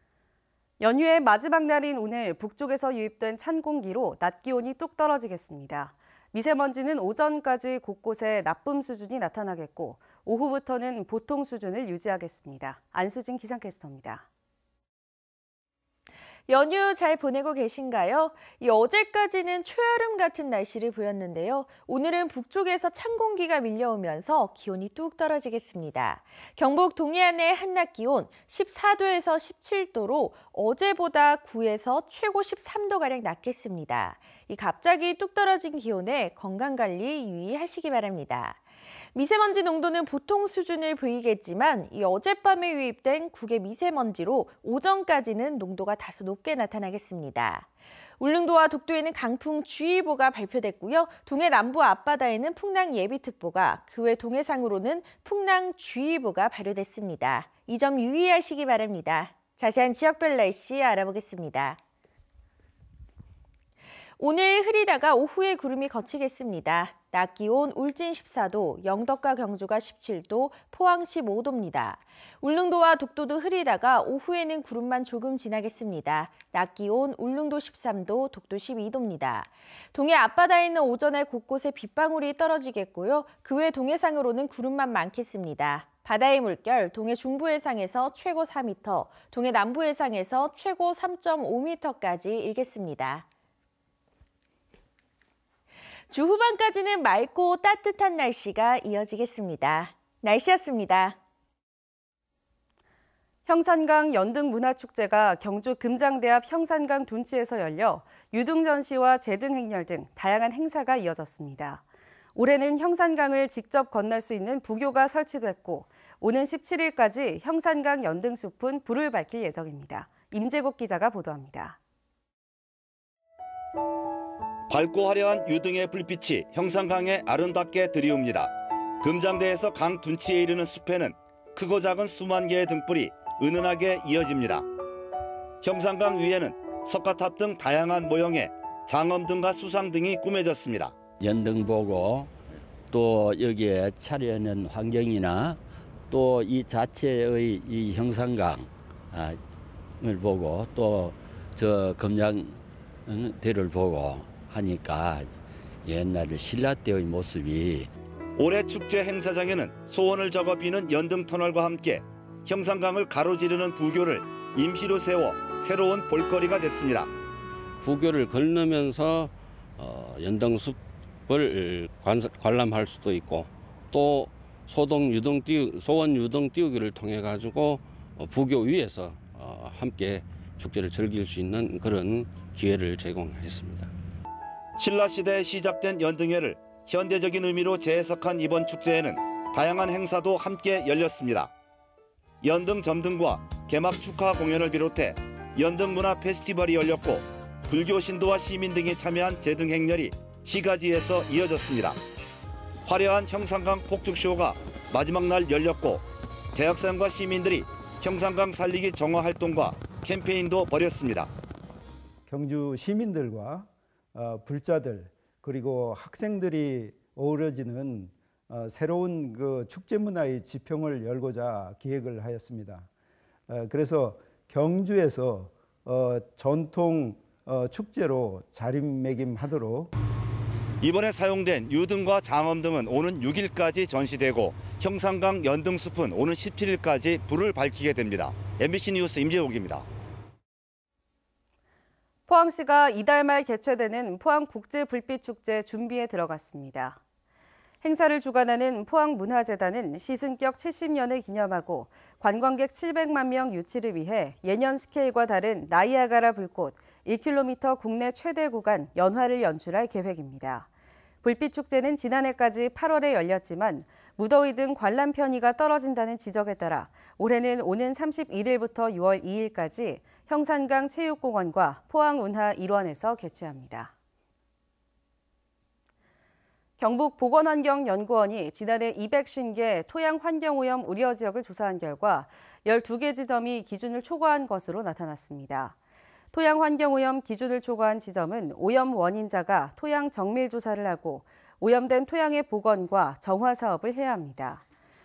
연휴의 마지막 날인 오늘 북쪽에서 유입된 찬 공기로 낮 기온이 뚝 떨어지겠습니다. 미세먼지는 오전까지 곳곳에 나쁨 수준이 나타나겠고 오후부터는 보통 수준을 유지하겠습니다. 안수진 기상캐스터입니다. 연휴 잘 보내고 계신가요? 이 어제까지는 초여름 같은 날씨를 보였는데요. 오늘은 북쪽에서 찬 공기가 밀려오면서 기온이 뚝 떨어지겠습니다. 경북 동해안의 한낮 기온 14도에서 17도로 어제보다 9에서 최고 13도가량 낮겠습니다. 이 갑자기 뚝 떨어진 기온에 건강관리 유의하시기 바랍니다. 미세먼지 농도는 보통 수준을 보이겠지만 이 어젯밤에 유입된 국외 미세먼지로 오전까지는 농도가 다소 높게 나타나겠습니다. 울릉도와 독도에는 강풍주의보가 발표됐고요. 동해 남부 앞바다에는 풍랑 예비특보가, 그 외 동해상으로는 풍랑주의보가 발효됐습니다. 이 점 유의하시기 바랍니다. 자세한 지역별 날씨 알아보겠습니다. 오늘 흐리다가 오후에 구름이 걷히겠습니다. 낮 기온 울진 14도, 영덕과 경주가 17도, 포항 15도입니다. 울릉도와 독도도 흐리다가 오후에는 구름만 조금 지나겠습니다. 낮 기온 울릉도 13도, 독도 12도입니다. 동해 앞바다에는 오전에 곳곳에 빗방울이 떨어지겠고요. 그 외 동해상으로는 구름만 많겠습니다. 바다의 물결 동해 중부 해상에서 최고 4m, 동해 남부 해상에서 최고 3.5m까지 일겠습니다. 주 후반까지는 맑고 따뜻한 날씨가 이어지겠습니다. 날씨였습니다. 형산강 연등문화축제가 경주 금장대 앞 형산강 둔치에서 열려 유등 전시와 제등 행렬 등 다양한 행사가 이어졌습니다. 올해는 형산강을 직접 건널 수 있는 부교가 설치됐고 오는 17일까지 형산강 연등숲은 불을 밝힐 예정입니다. 임재국 기자가 보도합니다. 밝고 화려한 유등의 불빛이 형산강에 아름답게 들이웁니다. 금장대에서 강 둔치에 이르는 숲에는 크고 작은 수만 개의 등불이 은은하게 이어집니다. 형산강 위에는 석가탑 등 다양한 모형의 장엄등과 수상 등이 꾸며졌습니다. 연등 보고 또 여기에 차려는 환경이나 또 이 자체의 이 형산강을 보고 또 저 금장대를 보고 하니까 옛날 신라 때의 모습이 올해 축제 행사장에는 소원을 적어 비는 연등 터널과 함께 형산강을 가로지르는 부교를 임시로 세워 새로운 볼거리가 됐습니다. 부교를 건너면서 어, 연등숲을 관람할 수도 있고 또 소동 유등 띄우 소원 유등 띄우기를 통해 가지고 어, 부교 위에서 어, 함께 축제를 즐길 수 있는 그런 기회를 제공했습니다. 신라 시대에 시작된 연등회를 현대적인 의미로 재해석한 이번 축제에는 다양한 행사도 함께 열렸습니다. 연등 점등과 개막 축하 공연을 비롯해 연등 문화 페스티벌이 열렸고 불교 신도와 시민 등이 참여한 재등 행렬이 시가지에서 이어졌습니다. 화려한 형산강 폭죽쇼가 마지막 날 열렸고 대학생과 시민들이 형산강 살리기 정화 활동과 캠페인도 벌였습니다. 경주 시민들과 어, 불자들 그리고 학생들이 어우러지는 어, 새로운 그 축제 문화의 지평을 열고자 기획을 하였습니다. 어, 그래서 경주에서 전통 축제로 자리매김하도록 이번에 사용된 유등과 장엄 등은 오는 6일까지 전시되고 형산강 연등숲은 오는 17일까지 불을 밝히게 됩니다. MBC 뉴스 임재욱입니다. 포항시가 이달 말 개최되는 포항국제불빛축제 준비에 들어갔습니다. 행사를 주관하는 포항문화재단은 시승격 70년을 기념하고 관광객 700만 명 유치를 위해 예년 스케일과 다른 나이아가라 불꽃 1km 국내 최대 구간 연화를 연출할 계획입니다. 불빛축제는 지난해까지 8월에 열렸지만 무더위 등 관람 편의가 떨어진다는 지적에 따라 올해는 오는 31일부터 6월 2일까지 형산강 체육공원과 포항 운하 일원에서 개최합니다. 경북 보건환경연구원이 지난해 250개 토양 환경오염 우려 지역을 조사한 결과 12개 지점이 기준을 초과한 것으로 나타났습니다. 토양 환경 오염 기준을 초과한 지점은 오염 원인자가 토양 정밀 조사를 하고 오염된 토양의 복원과 정화 사업을 해야 합니다.